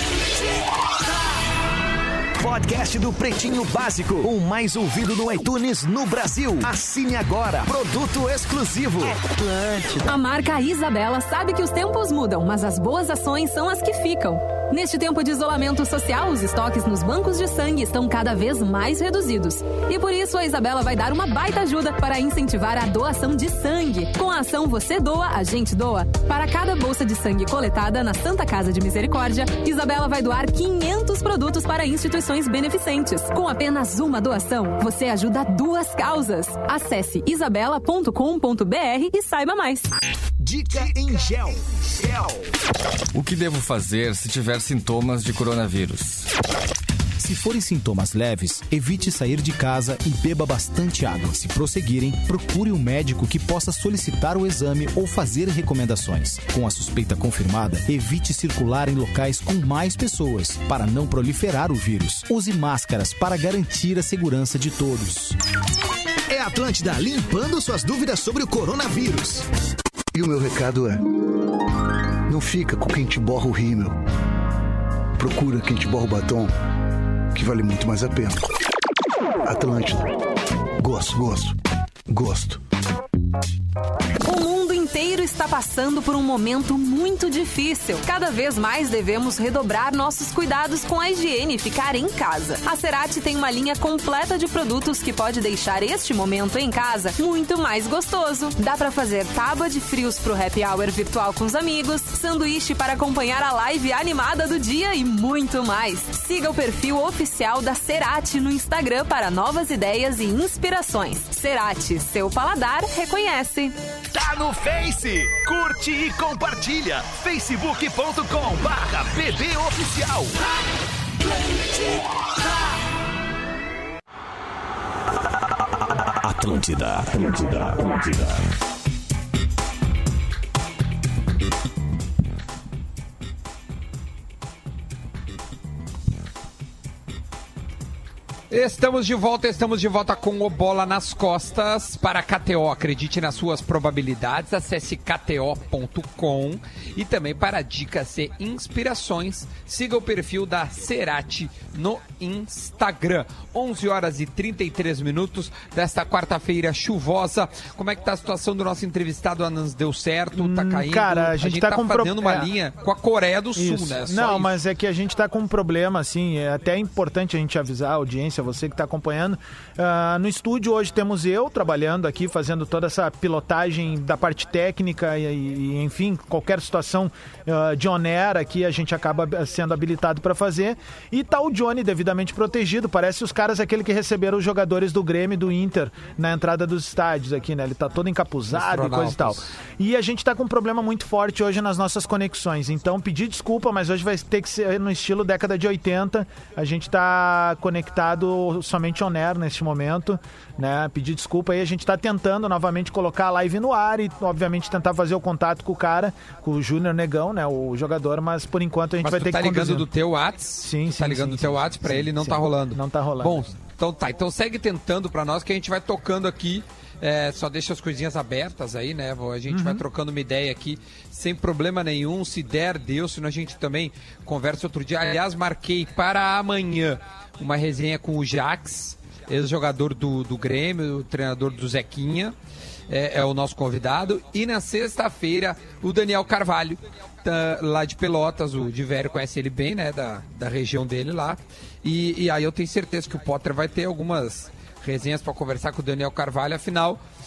Podcast do Pretinho Básico, o mais ouvido no iTunes no Brasil. Assine agora. Produto exclusivo. A marca Isabela sabe que os tempos mudam, mas as boas ações são as que ficam. Neste tempo de isolamento social, os estoques nos bancos de sangue estão cada vez mais reduzidos. E por isso a Isabela vai dar uma baita ajuda para incentivar a doação de sangue. Com a ação Você Doa, a Gente Doa, para cada bolsa de sangue coletada na Santa Casa de Misericórdia, Isabela vai doar 500 produtos para instituições beneficentes. Com apenas uma doação, você ajuda duas causas. Acesse isabela.com.br e saiba mais. Dica em gel. Gel. O que devo fazer se tiver sintomas de coronavírus? Se forem sintomas leves, evite sair de casa e beba bastante água. Se prosseguirem, procure um médico que possa solicitar o exame ou fazer recomendações. Com a suspeita confirmada, evite circular em locais com mais pessoas para não proliferar o vírus. Use máscaras para garantir a segurança de todos. É a Atlântida limpando suas dúvidas sobre o coronavírus. E o meu recado é: não fica com quem te borra o rímel. Procura quem te borra o batom, que vale muito mais a pena. Atlântida. Gosto, gosto, gosto. Está passando por um momento muito difícil. Cada vez mais devemos redobrar nossos cuidados com a higiene e ficar em casa. A Cerati tem uma linha completa de produtos que pode deixar este momento em casa muito mais gostoso. Dá para fazer tábua de frios pro happy hour virtual com os amigos, sanduíche para acompanhar a live animada do dia e muito mais. Siga o perfil oficial da Cerati no Instagram para novas ideias e inspirações. Cerati, seu paladar reconhece. Tá no Face. Curte e compartilha. facebook.com barra bbOficial. Atlântida, Atlântida, Atlântida. Estamos de volta, estamos de volta com o Bola nas Costas para a KTO. Acredite nas suas probabilidades, acesse kto.com e também para dicas e inspirações, siga o perfil da Cerati no Instagram. 11 horas e 33 minutos desta quarta-feira chuvosa. Como é que tá a situação do nosso entrevistado? Anans deu certo? Tá caindo? cara, a gente tá com pro- fazendo uma é. linha com a Coreia do Sul, Isso. né? Só Não, isso. mas é que a gente tá com um problema, assim, é até importante a gente avisar a audiência, você que tá acompanhando. Ah, no estúdio hoje temos eu trabalhando aqui, fazendo toda essa pilotagem da parte técnica e, e, enfim, qualquer situação ah, de onera aqui a gente acaba sendo habilitado para fazer. E tá o Johnny devidamente protegido, parece os caras aquele que receberam os jogadores do Grêmio e do Inter na entrada dos estádios aqui, né? Ele tá todo encapuzado e coisa e tal. E a gente tá com um problema muito forte hoje nas nossas conexões. Então, pedir desculpa, mas hoje vai ter que ser no estilo década de 80. A gente tá conectado somente on air neste momento, né? Pedir desculpa aí, a gente tá tentando novamente colocar a live no ar e, obviamente, tentar fazer o contato com o cara, com o Júnior Negão, né? O jogador, mas por enquanto a gente Mas vai ter tá que ligando conduzir. do teu Whats? Sim, Tá sim, ligando sim, do teu Whats pra sim, ele não sim. tá rolando. Não tá rolando. Bom, então tá. Então segue tentando pra nós que a gente vai tocando aqui. É, só deixa as coisinhas abertas aí, né? A gente Uhum. vai trocando uma ideia aqui sem problema nenhum. Se der, deu. Senão a gente também conversa outro dia. Aliás, marquei para amanhã uma resenha com o Jax, ex-jogador do, do Grêmio, o treinador do Zequinha. É, é o nosso convidado. E na sexta-feira, o Daniel Carvalho, tá lá de Pelotas. O Divério conhece ele bem, né? Da, da região dele lá. E, e aí eu tenho certeza que o Potter vai ter algumas resenhas para conversar com o Daniel Carvalho, afinal,